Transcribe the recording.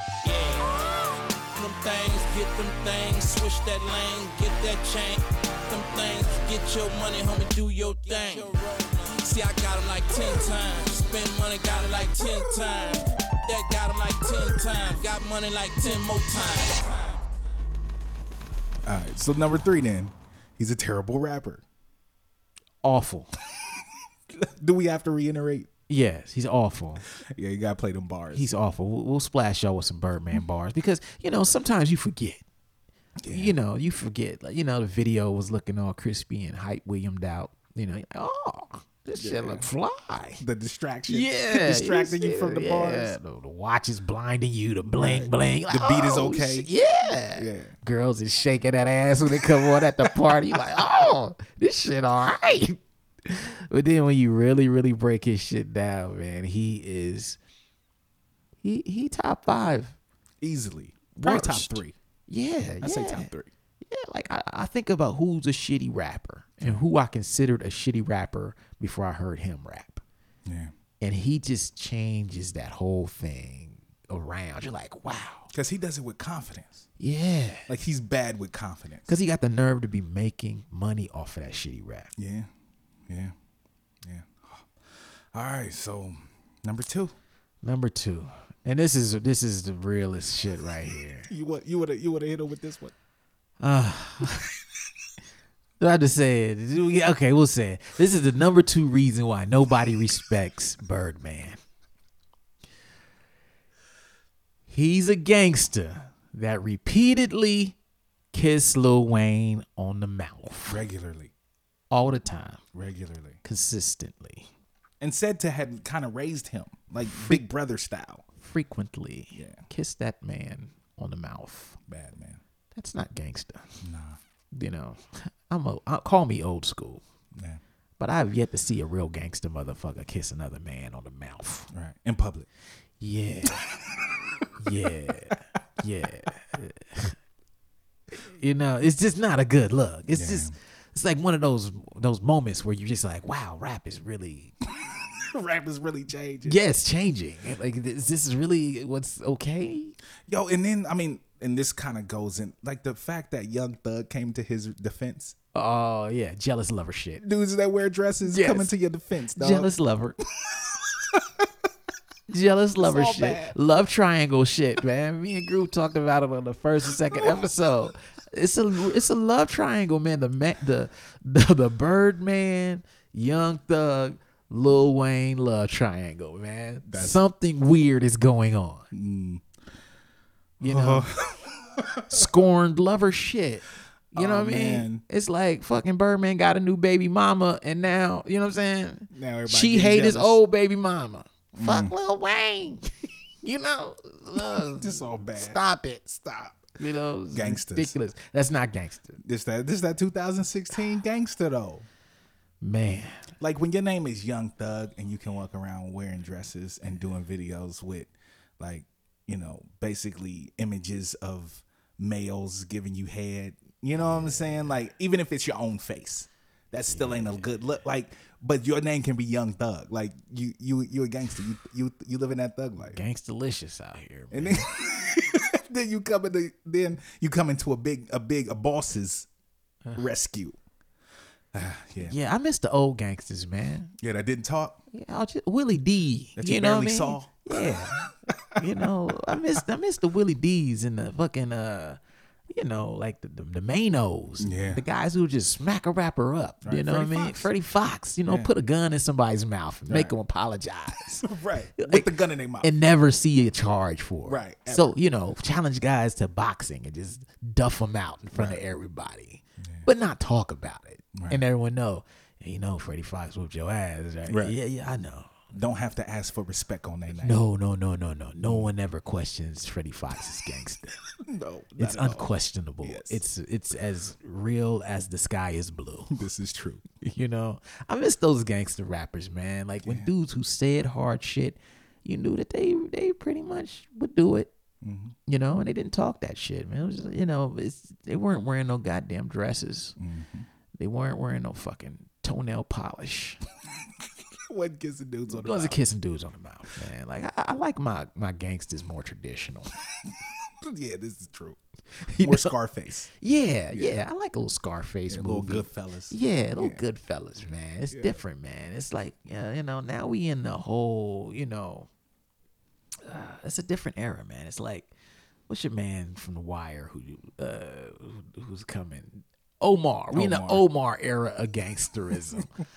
yeah. Them things, get them things, switch that lane, get that chain. Them things, get your money, homie, do your thing. See, I got 'em like 10 times. Spend money, got it like 10 times. That got 'em like 10 times. Got money like 10 more times. All right, so number three, then he's a terrible rapper. Awful. Do we have to reiterate? Yes, he's awful. Yeah, you gotta play them bars. He's awful. We'll, we'll splash y'all with some Birdman bars because you know sometimes you forget. You know you forget. Like you know the video was looking all crispy and hype. William Doubt. You know, oh, this shit look fly. the distraction. Yeah, distracting you see, from the yeah, bars. The, the watch is blinding you. The bling bling. The beat is oh, okay. shit, Yeah. Yeah. girls is shaking that ass when they come on at the party. You like, oh, this shit all right. But then when you really, really break his shit down, man, he is he he top five. Easily, Probably top Worst. three. Yeah, I say top three. Yeah, like I, I think about who's a shitty rapper and who I considered a shitty rapper before I heard him rap Yeah, and he just changes that whole thing around. You're like, wow, because he does it with confidence. yeah, Like he's bad with confidence. because he got the nerve to be making money off of that shitty rap. Yeah, yeah, yeah. All right, so number two. Number two, and this is this is the realest shit right here. You would you would you would have hit him with this one. Do I just say it? Do we- Okay, we'll say it. This is the number two reason why nobody respects Birdman. He's a gangster that repeatedly kissed Lil Wayne on the mouth. Regularly. all the time, regularly. consistently, And said to had kind of raised him like Big Brother style. frequently. Yeah. Kiss that man on the mouth. Bad man. That's not gangster. Nah. You know, I'm a I, call me old school, Yeah. but I've yet to see a real gangster motherfucker kiss another man on the mouth. Right. In public. Yeah. yeah. Yeah. you know, it's just not a good look. It's just it's like one of those those moments where you're just like, wow, rap is really Rap is really changing. yes, changing. Like this, this is really what's okay. Yo, and then I mean, and this kind of goes in like the fact that Young Thug came to his defense. Oh yeah, jealous lover shit. Dudes that wear dresses Yes. coming to your defense, dog. Jealous lover. Jealous lover all shit. bad. Love triangle shit, man. Me and Groove talked about it on the first and second episode. It's a it's a love triangle, man. The ma- the the, the Birdman, Young Thug, Lil Wayne love triangle, man. Something weird is going on. Mm. You know, scorned lover shit. You know Oh, what I mean? man. It's like fucking Birdman got a new baby mama, and now you know what I'm saying. Now everybody she getting hate his jealous. Mm. old baby mama. Fuck Lil Wayne. you know, ugh, This all bad. stop it. Stop. You know, it's Gangsters. ridiculous. That's not gangster, This that this that 2016 gangster though. man. Like when your name is Young Thug and you can walk around wearing dresses and doing videos with like, you know, basically images of males giving you head. You know what I'm saying? Like even if it's your own face. That still ain't a good look. Like, but your name can be Young Thug. Like you, you, you a gangster. You, you, you living that thug life. Gangstalicious out here. Man. And then, then you come into then you come into a big a big a boss's Uh. rescue. Ah, yeah. yeah. Yeah, I miss the old gangsters, man. that didn't talk. Yeah, I'll just, Willie D. That you, you know what I barely mean? saw. Yeah. you know, I miss I miss the Willie D's and the fucking uh you know, like the the, the Manos. Yeah. The guys who just smack a rapper up. You Right, know Freddie what I mean? Fox. Freddie Fox, you know, put a gun in somebody's mouth and make them apologize. Right. Like- With the gun in their mouth. and never see a charge for it. Right, So, you know, challenge guys to boxing and just duff them out in front of everybody, but not talk about it. And everyone know, "Hey, you know, Freddie Fox whooped your ass, right? Right. Yeah, yeah, I know. Don't have to ask for respect on their name. No, no, no, no, no. No one ever questions Freddie Fox's gangster. no. it's unquestionable. Yes. It's it's as real as the sky is blue. This is true. You know, I miss those gangster rappers, man. Like when dudes who said hard shit, you knew that they they pretty much would do it. Mm-hmm. You know, and they didn't talk that shit, man. It was just, you know, it's, they weren't wearing no goddamn dresses. Mm-hmm. They weren't wearing no fucking toenail polish. What gets the dudes on I the was mouth? kissing dudes on the mouth, man. Like I, I like my my gangsters more traditional. Yeah, this is true. You More know? Scarface. Yeah, yeah, I like a little Scarface A movie. little good fellas. Yeah, little good fellas, man. It's different, man. It's like yeah, you know, now we in the whole, you know, uh, it's a different era, man. It's like what's your man from The Wire who you- uh who, who's coming? Omar. We in the Omar era of gangsterism.